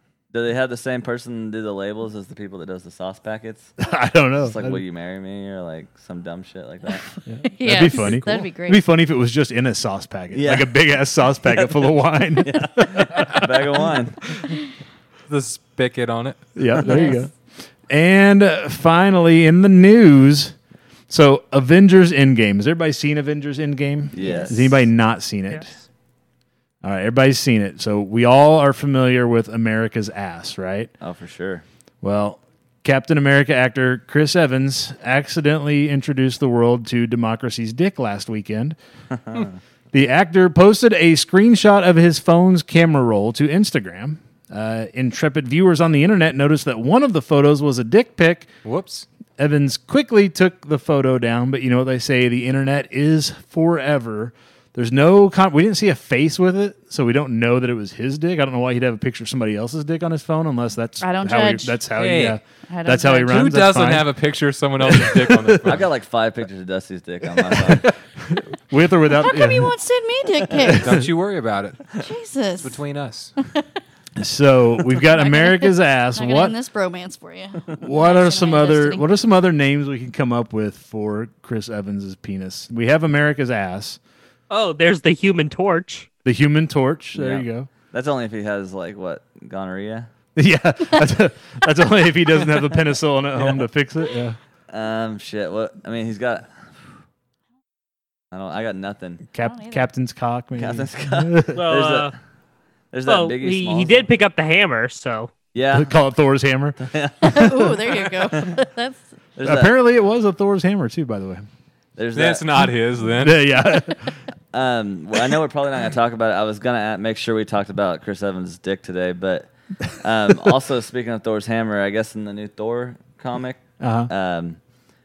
do they have the same person do the labels as the people that does the sauce packets? I don't know. It's like, That'd- will you marry me? Or like some dumb shit like that. Yes, That'd be funny. That'd be It'd be great. funny if it was just in a sauce packet, Yeah. like a big ass sauce packet full of wine. Yeah, bag of wine. The spigot on it. there you Yes. go. And uh, finally, in the news, so Avengers Endgame. Has everybody seen Avengers Endgame? Yes. Has anybody not seen it? Yes. All right, everybody's seen it. So we all are familiar with America's ass, right? Oh, for sure. Well, Captain America actor Chris Evans accidentally introduced the world to democracy's dick last weekend. the actor posted a screenshot of his phone's camera roll to Instagram. Uh, intrepid viewers on the internet noticed that one of the photos was a dick pic. Whoops. Evans quickly took the photo down, but you know what they say the internet is forever. There's no con- we didn't see a face with it, so we don't know that it was his dick. I don't know why he'd have a picture of somebody else's dick on his phone unless that's I don't how judge. He, that's how Hey. he uh, I don't that's how he judge. runs. Who doesn't have a picture of someone else's dick on their I've phone? got like five pictures of Dusty's dick on my phone. with or without How come yeah. you won't send me dick pics? Don't you worry about it. Jesus. Between us. So we've got America's ass. I'm not gonna What end this bromance for you. what are some my other destiny. what are some other names we can come up with for Chris Evans's penis? We have America's ass, Oh, there's the Human Torch. the Human Torch. There Yeah. you go. That's only if he has like what gonorrhea. Yeah, that's, that's only if he doesn't have the penicillin at home to fix it. Yeah. Um, shit. What? I mean, he's got. I don't. I got nothing. I don't Cap, either. Captain's cock, maybe. Captain Scott. Well, There's uh, There's well that he, Biggie he Smalls did one. pick up the hammer, so Yeah. Call it Thor's hammer. Ooh, there you go. That's There's that. Apparently, it was a Thor's hammer too. By the way. There's That's that. not his then. Yeah, yeah. Um, well, I know we're probably not gonna talk about it. I was gonna a- make sure we talked about Chris Evans' dick today, but um, also speaking of Thor's hammer, I guess in the new Thor comic, Uh-huh. um,